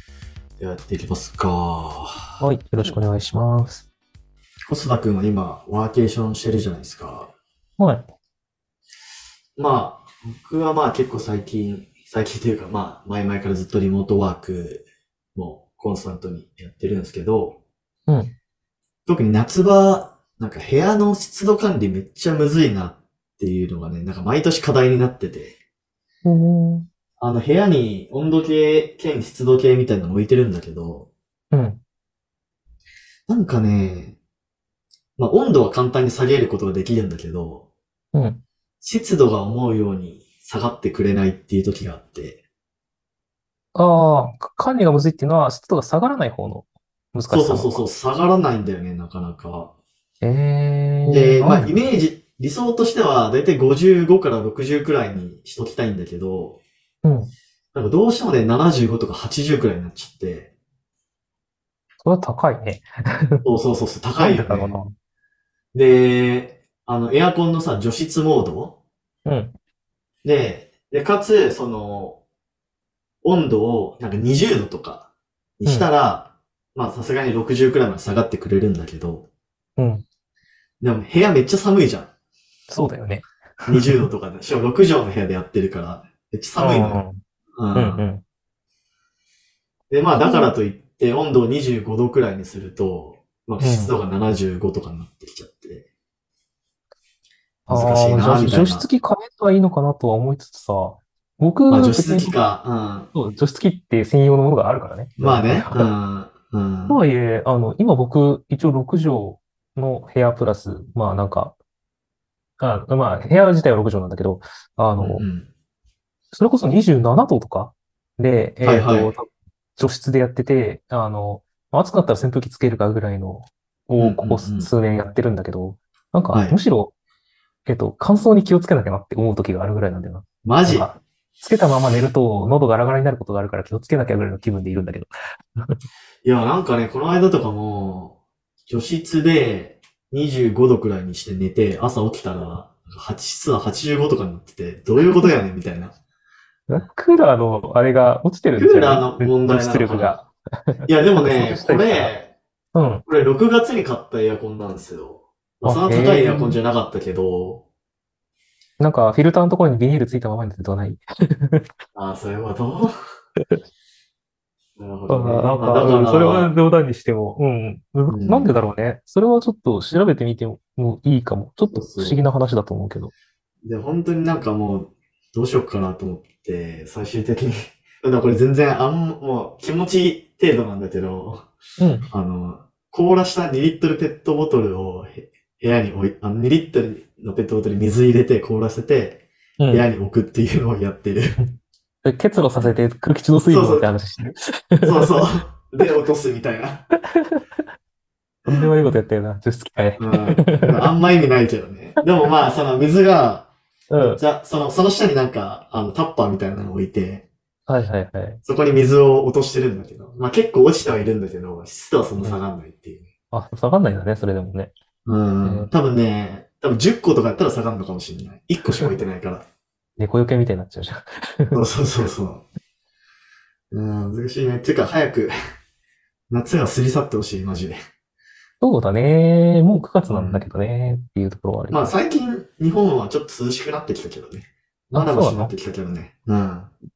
では、やっていきますか。はい、よろしくお願いします。細田くんは今、ワーケーションしてるじゃないですか。はい。まあ、僕はまあ結構最近、最近というかまあ、前々からずっとリモートワークもコンスタントにやってるんですけど、うん特に夏場、なんか部屋の湿度管理めっちゃむずいなっていうのがね、なんか毎年課題になってて、うん。あの部屋に温度計兼湿度計みたいなの置いてるんだけど、うん。なんかね、まあ温度は簡単に下げることができるんだけど、うん。湿度が思うように下がってくれないっていう時があって、ああ、か管理がむずいっていうのは、湿度が下がらない方の難しそさうなそのうそうそう、下がらないんだよね、なかなか。ええで、まはあ、イい。メージ、理想としては、だいたい55から60くらいにしときたいんだけど、うん。なんかどうしてもね、75とか80くらいになっちゃ って、それは高いね。そうそうそうそう、高いよなんでだろうね。で、あの、エアコンのさ、除湿モードな。うん。で、で、かつ、その、温度を、なんか20度とかにしたら、まあ、さすがに60くらいまで下がってくれるんだけど、うん。でも部屋めっちゃ寒いじゃん。そうだよね。 20度とかで、しかも6畳の部屋でやってるから、めっちゃ寒いのよ。ううん。うんん。うん。で、まあだからといって、温度を25度くらいにすると、まあうん湿度が75とかになってきちゃって、あ難しいあ、なじゃあみたいな除湿機変えたらいいのかなとは思いつつさ、僕、まあ除別湿に器か、そう除湿機って専用のものがあるからね。うん、まあね、うん、うんと、はいえ、あの、今僕、一応6畳の部屋プラス、まあなんか、あ、まあ部屋自体は6畳なんだけど、あの、うんそれこそ27度とかで、えっはいはいと、除湿でやってて、あの、まあ暑くなったら扇風機つけるかぐらいのうんうんうをんここ数年やってるんだけど、なんかはいむしろ、えっと、乾燥に気をつけなきゃなって思う時があるぐらいなんだよな。マジなんかつけたまま寝ると喉ガラガラになることがあるから気をつけなきゃぐらいの気分でいるんだけど。いや、なんかね、この間とかも、除湿で25度くらいにして寝て、朝起きたら、なんか8湿度85とかになってて、どういうことやねんみたいな。クーラーのあれが落ちてるんクじーゃないラーの問題な出の力かが。な。いや、でも そうでねし、たこよれ、うん。これ6月に買ったエアコンなんですよ。まあ、あそんな高いエアコンじゃなかったけど、なんか、フィルターのところにビニールついたままにするとない。ああ、それはどう なるほどね、なんまあか、だうんからそれは冗談にしても、うん、んなんでだろうね。それはちょっと調べてみてもいいかも。ちょっと不思議な話だと思うけど。で、本当になんかもう、どうしようかなと思って、最終的に。 だからこれ全然、あん、もう気持ちいい程度なんだけど、うん。 あの、凍らした2リットルペットボトルをへ部屋に置い、あの2リットルのペットボトルに水入れて凍らせて、う部ん屋に置くっていうのをやってる。で結露させて空気中の水分って話してる。そうそう。で、落とすみたいな。とんでもないことやったよな。除湿機械。うんあんま意味ないけどね。でもまあ、その水が、うん。じゃあその、その下になんか、あの、タッパーみたいなの置いて、はいはいはい。そこに水を落としてるんだけど、まあ結構落ちてはいるんだけど、湿度はそんな下がんないっていう。あ、下がんないんだね、それでもね。うん。う多分ね、多分10個とかやったら下がるのかもしれない。1個しか置いてないから。猫よけみたいになっちゃうじゃん。そうそうそうそう。うん、難しいね。ていうか、早く、夏が過ぎ去ってほしい、マジで。そうだね。もう9月なんだけどね。っていうところはあるよまあ最近、日本はちょっと涼しくなってきたけどね。まだましになってきたけどね。うん。